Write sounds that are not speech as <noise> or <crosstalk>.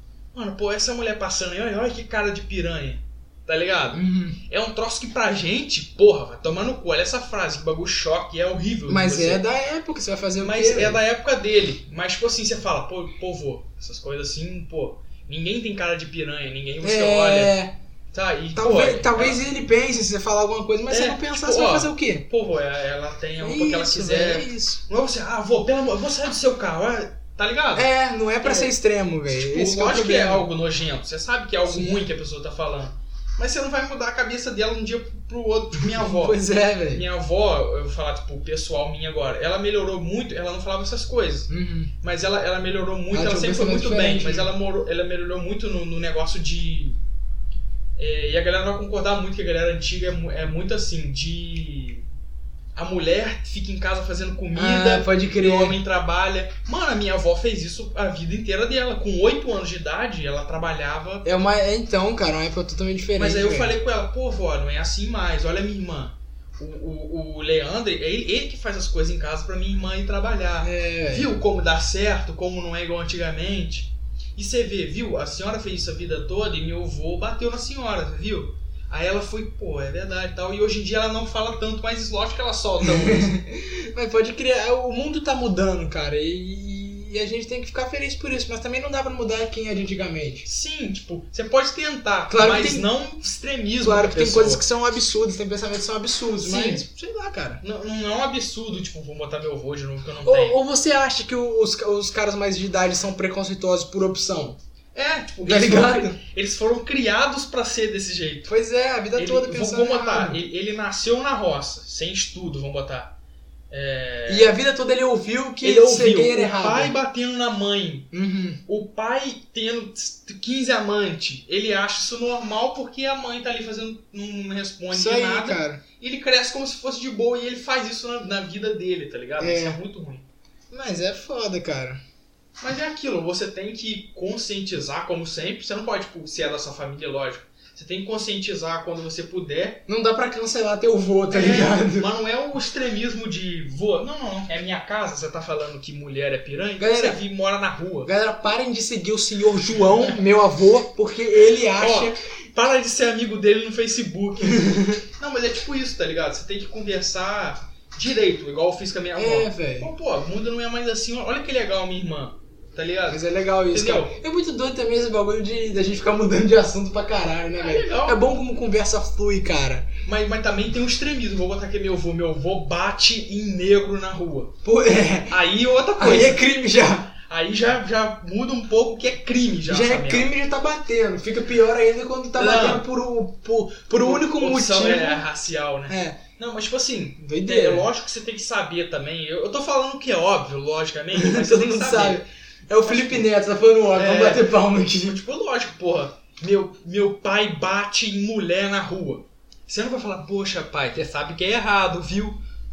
Mano, pô, essa mulher passando aí, olha, olha que cara de piranha. Tá ligado? É um troço que pra gente, porra, vai tomar no cu. Olha essa frase, que bagulho choque, é horrível. de Mas você. é da época, você vai fazer o Mas quê, é velho? da época dele. Mas, tipo assim, você fala, pô, pô, vô, essas coisas assim, pô, ninguém tem cara de piranha, ninguém você olha. É, Tá, e, talvez, pô, talvez ele pense se você falar alguma coisa, mas É, se você não pensar, tipo, você vai ó, fazer o quê? Ela, pô, vô, é, ela tem a roupa que ela Isso, quiser. velho, é isso. Não é você, ah, vou, pelo amor, eu vou sair do seu carro, é, tá ligado? É, não é pra É. ser extremo, velho. Tipo, Esse que é o lógico que é problema. algo nojento, você sabe que é algo Sim. ruim que a pessoa tá falando. Mas você não vai mudar a cabeça dela um dia pro outro. <laughs> Tipo, Minha avó. Pois é, velho. Minha avó, eu vou falar, tipo, o pessoal minha agora, ela melhorou muito, ela não falava essas coisas. Uhum. Mas ela, ela melhorou muito, Ela ela, tinha um sempre foi pensamento muito bem, diferente, mas né? ela, morou, ela melhorou muito no, no negócio de. é, e a galera vai concordar muito que a galera antiga é, mu- é muito assim, de. A mulher fica em casa fazendo comida, Ah, pode o crer. homem trabalha. Mano, a minha avó fez isso a vida inteira dela. Com 8 anos de idade, ela trabalhava. É uma. É então, cara, uma época totalmente diferente. é. Mas aí eu velho. falei com ela, pô, vó, não é assim mais. Olha a minha irmã. O, o, o Leandro, é ele, ele que faz as coisas em casa pra minha irmã ir trabalhar. É, velho. Viu como dá certo, como não é igual antigamente? E você vê, viu? A senhora fez isso a vida toda e meu avô bateu na senhora, você viu? Aí ela foi, pô, é verdade e tal. E hoje em dia ela não fala tanto, mas lógico que ela solta <laughs> um. Mas pode criar. O mundo tá mudando, cara. E, e a gente tem que ficar feliz por isso. Mas também não dá pra mudar quem é de antigamente. Sim, tipo, você pode tentar, Claro que mas tem- não extremismo. Claro da que tem pessoa. coisas que são absurdas, tem pensamentos que são absurdos, Sim. mas sei lá, cara. Não, não é um absurdo, tipo, vou botar meu avô de novo que eu não Ou, tenho. ou você acha que os, os caras mais de idade são preconceituosos por opção? É, <laughs> tipo, Tá eles, ligado? Foram, eles foram criados pra ser desse jeito. Pois é, a vida Ele- toda vou, pensando. "Ah, vou botar, errado. ele, ele nasceu na roça, sem estudo, vamos botar. É, E a vida toda ele ouviu que ele ouviu gay era o errado. pai batendo na mãe, Uhum. o pai tendo 15 amantes. Ele acha isso normal porque a mãe tá ali fazendo, não responde Isso de aí, nada. cara. E ele cresce como se fosse de boa e ele faz isso na, na vida dele, tá ligado? É. Isso é muito ruim. Mas é foda, cara. Mas é aquilo, você tem que conscientizar, como sempre. Você não pode, tipo, se é da sua família, lógico. Você tem que conscientizar quando você puder. Não dá pra cancelar teu vô, tá ligado? <laughs> É, mas não é o extremismo de vô. Não, não, não. É minha casa, você tá falando que mulher é piranha, então Galera, você vi, mora na rua. Galera, parem de seguir o senhor João, meu avô, porque ele acha. Para de ser amigo dele no <laughs> Facebook. não, mas é tipo isso, tá ligado? Você tem que conversar direito, igual eu fiz com a minha avó. é, velho. Pô, pô, a bunda não é mais assim. Olha que legal, minha irmã. Tá ligado? Mas é legal isso, Entendeu? cara. É muito doido também esse bagulho de, de a gente ficar mudando de assunto pra caralho, né, É velho? legal. É bom como conversa flui, cara. Mas, mas também tem um extremismo. Vou botar aqui meu avô. Meu avô bate em negro na rua. Pô, <laughs> é. Aí outra Aí coisa. é crime já. Aí já, já muda um pouco que é crime já. Já, essa é merda. crime de tá batendo. Fica pior ainda quando tá Não. batendo por, o- por, por um único Opção motivo. É, racial, né? É, Não, mas tipo assim, <laughs> é, doideira. lógico que você tem que saber também. Eu, eu tô falando que é óbvio, logicamente, mas você <laughs> Todo tem que mundo saber. sabe. É o Felipe Neto, tá falando óbvio, vamos É. bater palma aqui. Tipo, lógico, porra. Meu, meu pai bate em mulher na rua. Você não vai falar, poxa, pai, você sabe que é errado, viu?